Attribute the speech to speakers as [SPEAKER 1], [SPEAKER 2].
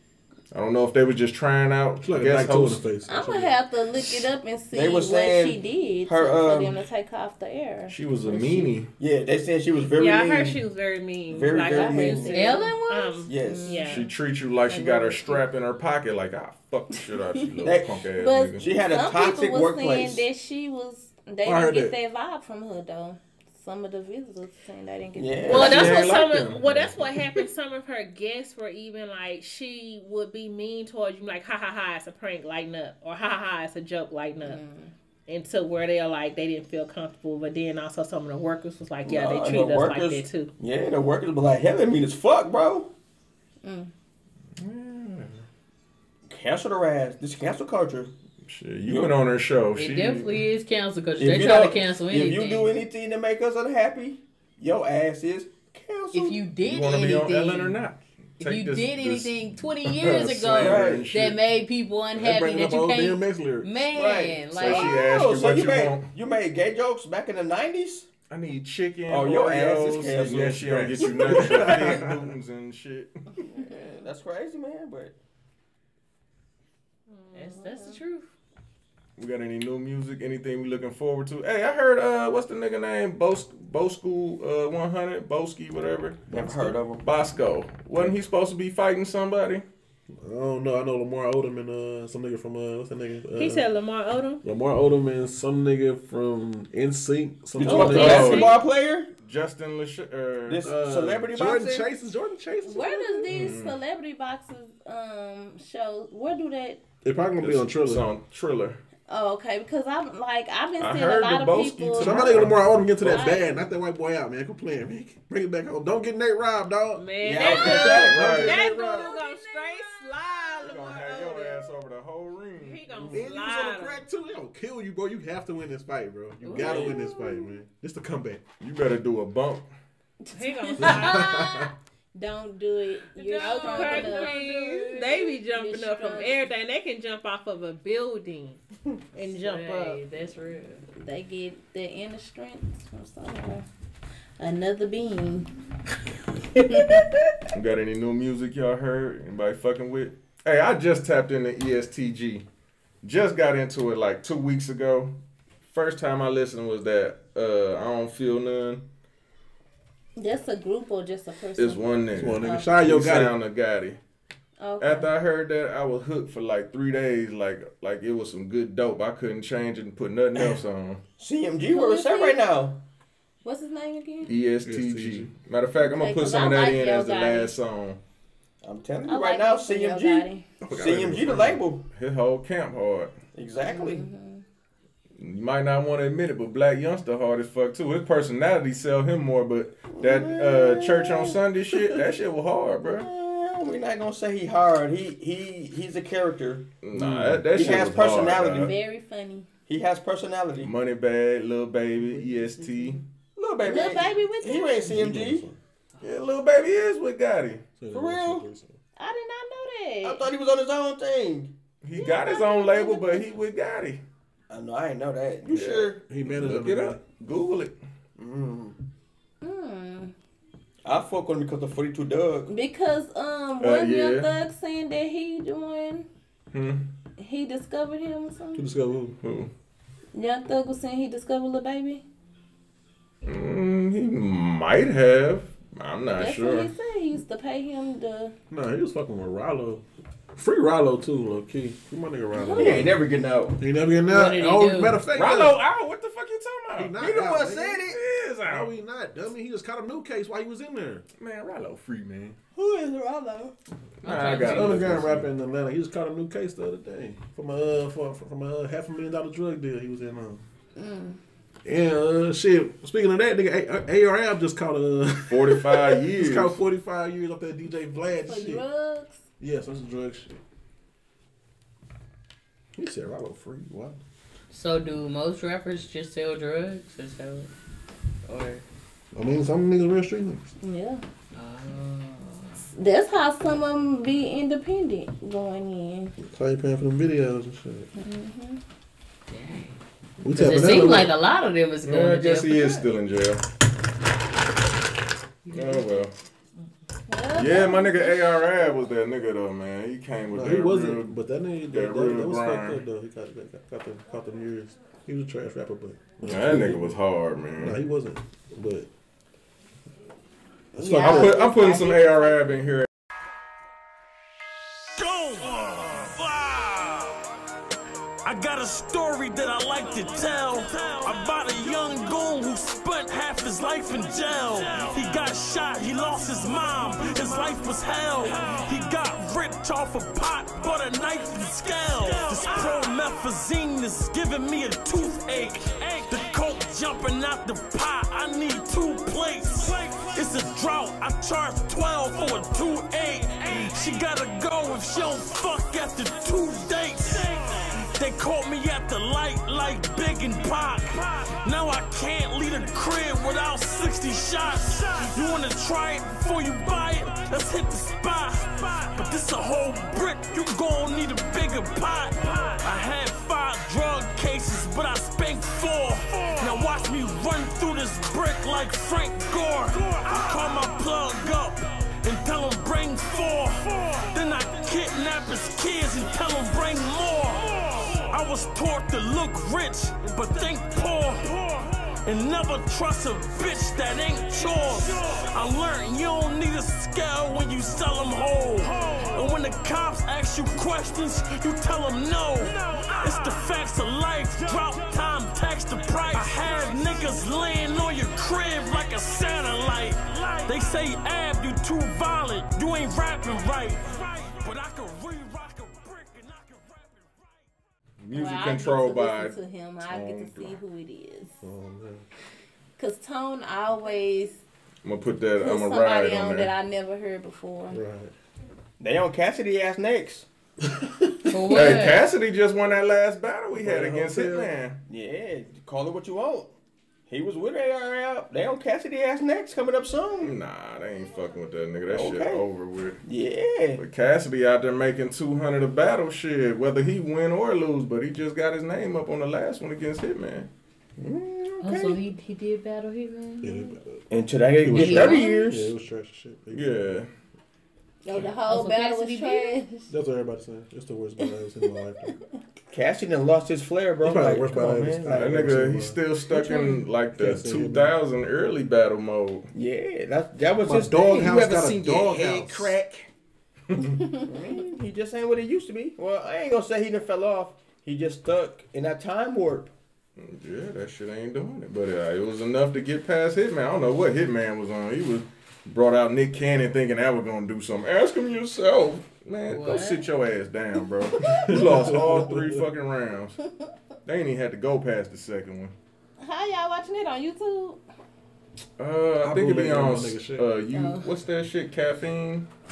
[SPEAKER 1] I don't know if they was just trying out
[SPEAKER 2] Look, like
[SPEAKER 1] guest
[SPEAKER 2] two in the
[SPEAKER 1] hosts.
[SPEAKER 2] face.
[SPEAKER 3] I'm gonna have to look it up and see
[SPEAKER 4] They were
[SPEAKER 3] what she
[SPEAKER 4] saying
[SPEAKER 3] did
[SPEAKER 4] her,
[SPEAKER 3] to, for
[SPEAKER 4] um,
[SPEAKER 3] them to take her off the air.
[SPEAKER 1] She was a meanie.
[SPEAKER 4] Yeah, they said she was very
[SPEAKER 5] yeah, I
[SPEAKER 4] mean.
[SPEAKER 5] heard she was very mean.
[SPEAKER 4] Very,
[SPEAKER 5] like,
[SPEAKER 4] very
[SPEAKER 5] I
[SPEAKER 4] mean.
[SPEAKER 5] said,
[SPEAKER 6] Ellen was?
[SPEAKER 5] Um,
[SPEAKER 4] Yes.
[SPEAKER 5] yeah.
[SPEAKER 1] She treats you like she got her strap in her pocket, like I fuck the shit out you, little
[SPEAKER 4] That-
[SPEAKER 1] punk ass
[SPEAKER 3] but-
[SPEAKER 1] nigga.
[SPEAKER 4] She had a
[SPEAKER 3] Some
[SPEAKER 4] toxic
[SPEAKER 3] people were
[SPEAKER 4] workplace.
[SPEAKER 3] saying that she was. They
[SPEAKER 2] I heard
[SPEAKER 3] didn't get that vibe from her though. Some of the visitors saying they didn't get
[SPEAKER 4] Yeah.
[SPEAKER 3] that.
[SPEAKER 5] Well,
[SPEAKER 1] She
[SPEAKER 5] that's
[SPEAKER 1] ain't
[SPEAKER 5] what some.
[SPEAKER 1] like
[SPEAKER 5] Of,
[SPEAKER 1] them.
[SPEAKER 5] well, that's what happened. Some of her guests were even like she would be mean towards you, like ha ha ha, it's a prank, lighten up, or ha ha ha, it's a joke, lighten up. And to where they're like they didn't feel comfortable, but then also some of the workers was like, yeah,
[SPEAKER 4] No,
[SPEAKER 5] they
[SPEAKER 4] the
[SPEAKER 5] treated us like that
[SPEAKER 4] workers-
[SPEAKER 5] too.
[SPEAKER 4] Yeah, the workers were like, hell, I mean, as fuck, bro.
[SPEAKER 5] Mm.
[SPEAKER 4] Cancel her ass. This cancel culture.
[SPEAKER 1] Shit, you went on her show.
[SPEAKER 6] It
[SPEAKER 1] She
[SPEAKER 6] definitely is cancel because
[SPEAKER 4] If
[SPEAKER 6] they
[SPEAKER 4] you
[SPEAKER 6] try to
[SPEAKER 4] don't-
[SPEAKER 6] cancel
[SPEAKER 4] if
[SPEAKER 6] anything.
[SPEAKER 4] you do anything to make us unhappy, your ass is canceled.
[SPEAKER 6] if you did
[SPEAKER 1] you want to
[SPEAKER 6] anything,
[SPEAKER 1] be on Ellen or not?
[SPEAKER 6] if
[SPEAKER 1] Take
[SPEAKER 6] you
[SPEAKER 1] this-
[SPEAKER 6] did
[SPEAKER 1] this
[SPEAKER 6] anything 20 years ago
[SPEAKER 1] slander
[SPEAKER 4] Right.
[SPEAKER 1] and
[SPEAKER 6] that
[SPEAKER 1] shit.
[SPEAKER 6] made people
[SPEAKER 2] They
[SPEAKER 6] unhappy
[SPEAKER 2] bringing
[SPEAKER 6] that
[SPEAKER 2] up
[SPEAKER 6] you
[SPEAKER 2] old
[SPEAKER 6] can't,
[SPEAKER 2] DMX lyrics.
[SPEAKER 6] man,
[SPEAKER 4] Right. Oh,
[SPEAKER 6] like
[SPEAKER 1] So she asked you
[SPEAKER 4] so
[SPEAKER 1] what
[SPEAKER 4] you,
[SPEAKER 1] you
[SPEAKER 4] made
[SPEAKER 1] want.
[SPEAKER 4] you made gay jokes back in the nineties?
[SPEAKER 1] I need chicken.
[SPEAKER 4] Oh, your ass is
[SPEAKER 1] Oreos,
[SPEAKER 4] canceled.
[SPEAKER 1] and Yeah, she don't get you nothing. Big Newtons and shit.
[SPEAKER 4] Yeah, that's crazy, man. But
[SPEAKER 6] that's, that's the truth.
[SPEAKER 1] We got any new music? Anything we looking forward to? Hey, I heard uh, what's the nigga name? Bos Bo School uh, one hundred Boski whatever.
[SPEAKER 4] never heard of them.
[SPEAKER 1] Bosco. Wasn't he supposed to be fighting somebody?
[SPEAKER 2] I don't know. I know Lamar Odom and uh, some nigga from uh, what's that nigga? Uh,
[SPEAKER 5] He said Lamar Odom.
[SPEAKER 2] Lamar Odom and some nigga from NSYNC. Some
[SPEAKER 1] Oh,
[SPEAKER 4] You talking about
[SPEAKER 2] other
[SPEAKER 4] the
[SPEAKER 2] nigga.
[SPEAKER 4] basketball player?
[SPEAKER 1] Justin Lish- er,
[SPEAKER 4] This
[SPEAKER 2] Uh,
[SPEAKER 4] celebrity
[SPEAKER 2] Jordan
[SPEAKER 4] boxing?
[SPEAKER 2] Chase is Jordan Chase. is-
[SPEAKER 3] Where does these
[SPEAKER 4] Mm.
[SPEAKER 3] celebrity boxes um show? Where do that?
[SPEAKER 2] They probably gonna be on
[SPEAKER 1] It's
[SPEAKER 2] Triller.
[SPEAKER 1] on Triller.
[SPEAKER 3] Oh, okay. Because I'm like I've been
[SPEAKER 1] I
[SPEAKER 3] seeing a
[SPEAKER 1] heard
[SPEAKER 3] lot
[SPEAKER 1] the
[SPEAKER 3] of
[SPEAKER 1] Boski
[SPEAKER 3] people.
[SPEAKER 1] tonight.
[SPEAKER 2] Somebody Lamar Odom get to that
[SPEAKER 3] Right.
[SPEAKER 2] bad, not that white boy out, man. Quit playing, man. Bring it back home. Don't get Nate robbed, dog.
[SPEAKER 5] Man,
[SPEAKER 4] Yeah, I was gonna
[SPEAKER 5] that
[SPEAKER 4] say,
[SPEAKER 1] Right.
[SPEAKER 5] dude,
[SPEAKER 4] right.
[SPEAKER 5] that dude is gonna straight slide
[SPEAKER 1] He gonna
[SPEAKER 5] Lamar
[SPEAKER 1] have your
[SPEAKER 5] Odom.
[SPEAKER 1] ass over the whole
[SPEAKER 5] He
[SPEAKER 1] ring.
[SPEAKER 5] gonna
[SPEAKER 2] Man, you was on the
[SPEAKER 5] slide. him.
[SPEAKER 2] crack too. They gonna kill you, bro. You have to win this fight, bro. You gotta win this fight, man. This the comeback.
[SPEAKER 1] You better do a bump.
[SPEAKER 5] He gonna slide.
[SPEAKER 3] Don't do it. You're
[SPEAKER 5] Those
[SPEAKER 3] strong
[SPEAKER 5] crack
[SPEAKER 3] enough.
[SPEAKER 5] queens, they be jumping up from
[SPEAKER 3] Mistrust.
[SPEAKER 5] everything. They can jump off of a building and jump up.
[SPEAKER 6] Hey, that's real.
[SPEAKER 3] They get their inner strength from somewhere. Another being.
[SPEAKER 1] You Got any new music y'all heard? Anybody fucking with? Hey, I just tapped into E ESTG. Just got into it like two weeks ago. First time I listened was that uh I don't feel none.
[SPEAKER 3] That's a group or just a person?
[SPEAKER 1] It's one nigga.
[SPEAKER 2] Come on, nigga.
[SPEAKER 3] Uh,
[SPEAKER 2] Shy, yo,
[SPEAKER 1] He
[SPEAKER 2] got it.
[SPEAKER 1] sound a Gotti.
[SPEAKER 3] Okay.
[SPEAKER 1] After I heard that, I was hooked for like three days. Like like it was some good dope. I couldn't change it and put nothing else on.
[SPEAKER 4] CMG, where it's at right now?
[SPEAKER 3] What's his name again?
[SPEAKER 1] E ESTG. Matter of fact, I'm gonna
[SPEAKER 3] Okay,
[SPEAKER 1] put
[SPEAKER 3] 'cause
[SPEAKER 1] some of
[SPEAKER 3] I
[SPEAKER 1] that
[SPEAKER 3] like
[SPEAKER 1] in
[SPEAKER 3] Yo
[SPEAKER 1] as the
[SPEAKER 3] Gotti.
[SPEAKER 1] last song.
[SPEAKER 4] I'm telling you
[SPEAKER 3] I like
[SPEAKER 4] right now,
[SPEAKER 3] him for Yo
[SPEAKER 4] CMG,
[SPEAKER 3] Gotti.
[SPEAKER 4] CMG the label.
[SPEAKER 1] His whole camp hard.
[SPEAKER 4] Exactly.
[SPEAKER 3] Mm-hmm.
[SPEAKER 1] You might not want to admit it, but Black Youngster hard as fuck too. His personality sell him more, but that uh, church on Sunday shit, that shit was hard, bro.
[SPEAKER 4] Eh, we're not gonna say he hard. He he he's a character.
[SPEAKER 1] Nah, that, that
[SPEAKER 4] He
[SPEAKER 2] Mm.
[SPEAKER 1] shit
[SPEAKER 4] has
[SPEAKER 1] was hard,
[SPEAKER 4] personality.
[SPEAKER 1] dog.
[SPEAKER 3] Very funny.
[SPEAKER 4] He has personality.
[SPEAKER 1] Money Bag, Lil Baby, E EST.
[SPEAKER 4] Little baby.
[SPEAKER 3] Lil Baby with
[SPEAKER 4] You
[SPEAKER 3] them?
[SPEAKER 4] ain't CMG.
[SPEAKER 1] Yeah, Lil Baby is with Gotti.
[SPEAKER 4] For real?
[SPEAKER 3] I did
[SPEAKER 4] I
[SPEAKER 3] not know that.
[SPEAKER 4] thought he was on his own thing.
[SPEAKER 1] He got his own label, but he with Gotti.
[SPEAKER 4] I know. I ain't know that. You
[SPEAKER 1] Yeah.
[SPEAKER 4] sure?
[SPEAKER 2] He managed
[SPEAKER 1] Look it up. Google it.
[SPEAKER 4] I fuck with him because of 42 Doug.
[SPEAKER 3] Because um,
[SPEAKER 1] Uh,
[SPEAKER 3] wasn't
[SPEAKER 1] yeah.
[SPEAKER 3] Young Thug saying that he doing?
[SPEAKER 1] Hmm.
[SPEAKER 3] He discovered him or
[SPEAKER 2] To
[SPEAKER 3] something.
[SPEAKER 2] discover who?
[SPEAKER 1] Who?
[SPEAKER 3] Young Thug was saying he discovered Lil Baby.
[SPEAKER 1] Mm, he might have. I'm not
[SPEAKER 3] That's
[SPEAKER 1] sure.
[SPEAKER 3] what he said. He used to pay him the.
[SPEAKER 2] Nah, he was fucking with Rollo. Free Rollo too, low key. Free my nigga Rollo.
[SPEAKER 4] He ain't never getting out.
[SPEAKER 2] He never getting
[SPEAKER 6] What
[SPEAKER 2] out.
[SPEAKER 6] did he
[SPEAKER 2] Oh,
[SPEAKER 6] do?
[SPEAKER 2] matter of fact,
[SPEAKER 1] Rollo out. What the fuck you talking about?
[SPEAKER 2] He the one
[SPEAKER 4] said it.
[SPEAKER 1] He is
[SPEAKER 2] No,
[SPEAKER 1] out.
[SPEAKER 2] he not, dummy. He just caught a milk case while he was in there.
[SPEAKER 1] Man, Rollo free man.
[SPEAKER 3] Who is Rollo?
[SPEAKER 1] Nah, I
[SPEAKER 2] Got
[SPEAKER 1] got
[SPEAKER 2] an underground rapper in Atlanta. He just caught a new case the other day from a uh, for, from a half a million dollar drug deal he was in on.
[SPEAKER 6] Mm.
[SPEAKER 2] And uh, shit. Speaking of that, nigga, a- A- ARM just caught a.
[SPEAKER 1] Forty five
[SPEAKER 2] He's
[SPEAKER 1] years.
[SPEAKER 2] caught 45 years off that DJ Vlad
[SPEAKER 3] For
[SPEAKER 2] shit.
[SPEAKER 3] drugs.
[SPEAKER 2] Yeah, so it's drug shit. He said Rollo free. Wow.
[SPEAKER 6] So do most rappers just sell drugs or sell, or
[SPEAKER 2] I mean, some niggas real street niggas.
[SPEAKER 3] Yeah.
[SPEAKER 6] uh,
[SPEAKER 3] That's how some of them be independent going in.
[SPEAKER 2] That's how you paying for them videos and shit.
[SPEAKER 6] dang.
[SPEAKER 2] We
[SPEAKER 6] 'Cause it
[SPEAKER 2] tapping
[SPEAKER 6] seems
[SPEAKER 2] in.
[SPEAKER 6] like a lot of them is going
[SPEAKER 1] Yeah, I
[SPEAKER 6] to
[SPEAKER 1] guess
[SPEAKER 6] jail
[SPEAKER 1] he
[SPEAKER 6] for
[SPEAKER 1] is
[SPEAKER 6] that.
[SPEAKER 1] still in jail. Oh well.
[SPEAKER 3] Well,
[SPEAKER 1] Yeah, my nigga ARI was that nigga though, man. He came with
[SPEAKER 2] No,
[SPEAKER 1] that
[SPEAKER 2] he wasn't,
[SPEAKER 1] real-
[SPEAKER 2] but that nigga,
[SPEAKER 1] that
[SPEAKER 2] that, that,
[SPEAKER 1] real
[SPEAKER 2] was
[SPEAKER 1] grind.
[SPEAKER 2] fucked up though. He got, got, got, the, got them years. He was a trash rapper, but
[SPEAKER 1] That nigga was hard,
[SPEAKER 2] No, he
[SPEAKER 1] man.
[SPEAKER 2] wasn't. But
[SPEAKER 3] yeah,
[SPEAKER 1] I'm, put, I'm putting some ARI in here.
[SPEAKER 7] I got a story that I like to tell about a young goon who spent half his life in jail. He got shot, he lost his mom, his life was hell. He got ripped off a pot, bought a knife and scale. This promethazine is giving me a toothache. The coke jumping out the pot, I need two plates. It's a drought, I charge 12 for a 2-8. She gotta go if she don't fuck after two dates. They caught me at the light like Big and Pac. Now I can't leave the crib without 60 shots. You wanna try it before you buy it? Let's hit the spot. But this a whole brick, you gon' need a bigger pot. I had five drug cases, but I spanked four. Now watch me run through this brick like Frank Gore. I call my plug up and tell him bring four. Then I kidnap his kids and tell him bring more. I was taught to look rich, but think poor. And never trust a bitch that ain't yours. I learned you don't need a scale when you sell them whole. And when the cops ask you questions, you tell them no. It's the facts of life. Drop time, tax the price. I had niggas laying on your crib like a satellite. They say, Ab, you too violent. You ain't rapping right. But I can re-rock a brick and I can rap it right.
[SPEAKER 1] Music
[SPEAKER 3] I get
[SPEAKER 1] controlled
[SPEAKER 3] to
[SPEAKER 1] by.
[SPEAKER 3] listen to him. I
[SPEAKER 1] Tone
[SPEAKER 3] get to see
[SPEAKER 1] Black.
[SPEAKER 3] who it is.
[SPEAKER 2] oh man,
[SPEAKER 3] Cause Tone always
[SPEAKER 1] I'm gonna put that.
[SPEAKER 3] put
[SPEAKER 1] I'm gonna ride
[SPEAKER 3] somebody
[SPEAKER 1] on
[SPEAKER 3] on
[SPEAKER 1] there.
[SPEAKER 3] that I never heard before.
[SPEAKER 2] right.
[SPEAKER 4] They on Cassidy ass next.
[SPEAKER 6] For what?
[SPEAKER 1] Hey, Cassidy just won that last battle we had
[SPEAKER 2] Right,
[SPEAKER 1] against
[SPEAKER 2] hotel.
[SPEAKER 1] Hitman.
[SPEAKER 4] Yeah, call it what you want. He was with ARL. They on Cassidy ass next coming up soon.
[SPEAKER 1] Nah, they ain't fucking with that nigga. That shit
[SPEAKER 4] Okay.
[SPEAKER 1] over with.
[SPEAKER 4] Yeah.
[SPEAKER 1] But Cassidy out there making 200 a battle shit, whether he win or lose. But he just got his name up on the last one against Hitman.
[SPEAKER 6] Oh, so he, he did battle Hitman?
[SPEAKER 2] Yeah, it, uh,
[SPEAKER 4] And today it was
[SPEAKER 6] Yeah.
[SPEAKER 4] 30
[SPEAKER 2] yeah, it
[SPEAKER 4] years.
[SPEAKER 2] was trash as shit.
[SPEAKER 1] Yeah.
[SPEAKER 3] Yo, Oh, the whole
[SPEAKER 6] Also
[SPEAKER 3] battle was
[SPEAKER 6] Cassidy
[SPEAKER 3] trash.
[SPEAKER 6] Beer?
[SPEAKER 2] That's what everybody's saying. It's the worst battle I've ever seen in my life. though.
[SPEAKER 4] Cassidy done lost his flair, bro.
[SPEAKER 2] He's probably
[SPEAKER 4] Like,
[SPEAKER 2] the worst
[SPEAKER 4] come
[SPEAKER 2] battle
[SPEAKER 4] on,
[SPEAKER 2] I've ever
[SPEAKER 4] man.
[SPEAKER 2] seen.
[SPEAKER 1] That
[SPEAKER 2] I've
[SPEAKER 1] nigga,
[SPEAKER 2] never
[SPEAKER 1] he's
[SPEAKER 2] seen
[SPEAKER 1] still stuck in like the
[SPEAKER 2] Cassidy, man.
[SPEAKER 1] 2000 early battle mode.
[SPEAKER 4] Yeah, that's that was
[SPEAKER 2] My
[SPEAKER 4] his
[SPEAKER 2] dog
[SPEAKER 4] thing.
[SPEAKER 2] house
[SPEAKER 4] you ever
[SPEAKER 2] got a
[SPEAKER 4] seen
[SPEAKER 2] dog
[SPEAKER 4] your head
[SPEAKER 2] house.
[SPEAKER 4] crack? Mm, he just ain't what he used to be. Well, I ain't gonna say he done fell off. He just stuck in that time warp.
[SPEAKER 1] Yeah, that shit ain't doing it. But uh, it was enough to get past Hitman. I don't know what Hitman was on. He was brought out Nick Cannon thinking that was gonna do something. Ask him yourself. Man, go
[SPEAKER 6] What?
[SPEAKER 1] sit your ass down, bro. you lost all three fucking rounds. They ain't even had to go past the second one.
[SPEAKER 3] How y'all watching it on YouTube?
[SPEAKER 1] Uh, I,
[SPEAKER 2] I
[SPEAKER 1] think it be
[SPEAKER 2] bootleg
[SPEAKER 1] on
[SPEAKER 2] that nigga shit.
[SPEAKER 1] uh, you.
[SPEAKER 3] Oh.
[SPEAKER 1] What's that shit? Caffeine,